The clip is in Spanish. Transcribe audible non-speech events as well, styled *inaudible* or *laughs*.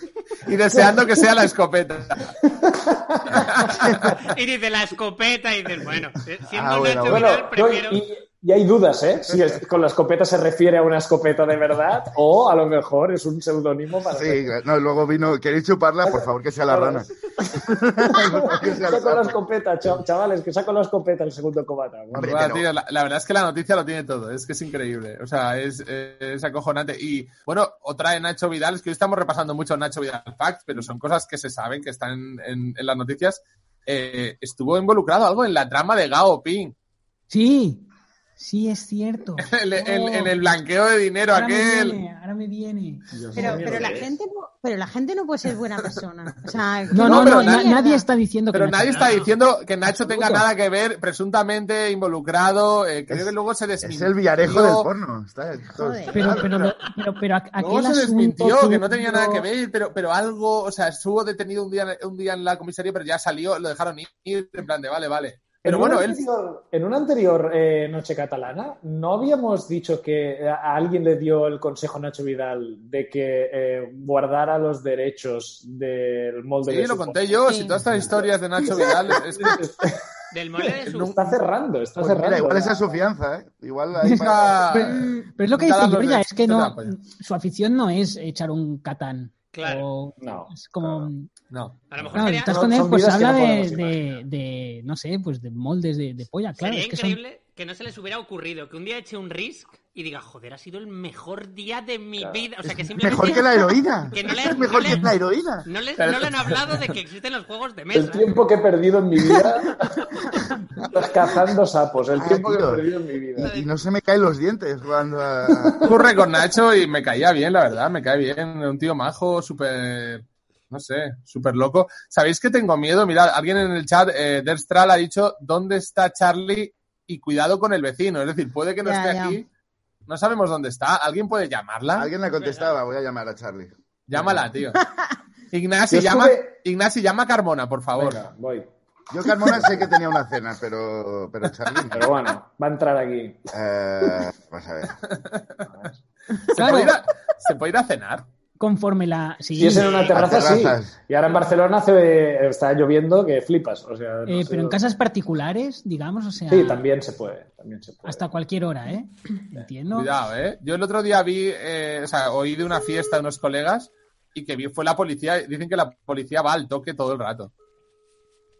Y deseando que sea la escopeta. Y dice la escopeta y dices, bueno, eh, siendo Ah, bueno, Nacho Bueno, Vidal, no, prefiero. y, y hay dudas, ¿eh? Si es- con la escopeta se refiere a una escopeta de verdad o a lo mejor es un seudónimo para. Sí, no, luego vino, ¿queréis chuparla? Por favor, que sea la *laughs* Claro. rana. *laughs* Por favor, *laughs* que sea la Saco la rana. escopeta, chav- chavales, que saco la escopeta el segundo cobata. Hombre, Buah, pero- tío, la, la verdad es que la noticia lo tiene todo, es que es increíble, o sea, es, eh, es acojonante. Y bueno, otra de Nacho Vidal, es que hoy estamos repasando mucho Nacho Vidal Facts, pero son cosas que se saben, que están en, en- en las noticias. Eh, estuvo involucrado algo en la trama de Gao Ping, Sí, sí, es cierto. en, el- en- Oh, en el blanqueo de dinero ahora aquel. Me viene, ahora me viene. Pero, pero, la gente no, pero la gente no puede ser buena persona. O sea, No, No, no, pero no, na- nadie- nadie está diciendo que Pero no nadie está- está diciendo que Nacho tenga Absoluto. nada que ver, presuntamente involucrado. eh, creo Es- que luego se Es desmintió. el villarejo del porno. Está, Joder. Pero, pero, lo- pero, pero aqu- Luego aquel se desmintió asunto que no tenía nada que turbio- ver, pero, pero algo, o sea, estuvo detenido un día, un día en la comisaría, pero ya salió, lo dejaron ir, en plan de vale, vale. Pero en bueno, una él. anterior- en una anterior eh, noche catalana, ¿no habíamos dicho que a a alguien le dio el consejo a Nacho Vidal de que eh, guardara los derechos del molde Sí, de lo su conté yo, Sí. si todas estas historias de Nacho Vidal. Es que *laughs* Del mole de foto. su. Está cerrando, está Pues cerrando. mira, igual la- esa es su fianza, ¿eh? Igual ahí nunca- Pero es lo Nunca que dice dan los Georgia, es derechos que de no, la polla. su afición no es echar un catán. Claro. O- No. es como. No. A lo mejor claro, quería- estás No, con él, son pues vidas que habla no de, podemos de, de, no sé, pues de moldes de, de polla, claro. sería Es que son, increíble que no se les hubiera ocurrido que un día eche un risk y diga, joder, ha sido el mejor día de mi Claro. vida. O sea, que simplemente. Mejor que la heroína. Que no le- *laughs* es mejor no le- que la heroína. No, les- Pero- no le han hablado de que existen los juegos de El mesa. tiempo que he perdido en mi *laughs* vida cazando sapos. El Ah, tiempo que he tío. perdido en mi vida. Y, y no se me caen los dientes jugando a... Curre con Nacho y me caía bien, la verdad, me cae bien. Un tío majo, súper, no sé, súper loco. ¿Sabéis que tengo miedo? Mirad, alguien en el chat, eh, Derstral, ha dicho, ¿dónde está Charlie? Y cuidado con el vecino. Es decir, puede que no Ya, esté ya. aquí. No sabemos dónde está. ¿Alguien puede llamarla? Alguien la contestaba, voy a llamar a Charlie. Llámala, *laughs* tío. Yo Ignasi, estuve- llama, Ignasi, llama a Carmona, por favor. Venga, voy. Yo, Carmona, sé que tenía una cena, pero, pero Charlie... no. *laughs* Pero bueno, va a entrar aquí. Eh, vamos a ver. ¿Se, puede ir a, se puede ir a cenar? Conforme la. sí, Si es en una eh, terraza, Las sí. terrazas. Y ahora en Barcelona hace, está lloviendo que flipas. O sea, no sé Eh, pero en dónde- casas particulares, digamos, o sea. Sí, también se puede. También se puede. Hasta cualquier hora, ¿eh? Entiendo. Cuidado, ¿eh? Yo el otro día vi, eh, o sea, oí de una fiesta de unos colegas y que vi fue la policía. Dicen que la policía va al toque todo el rato.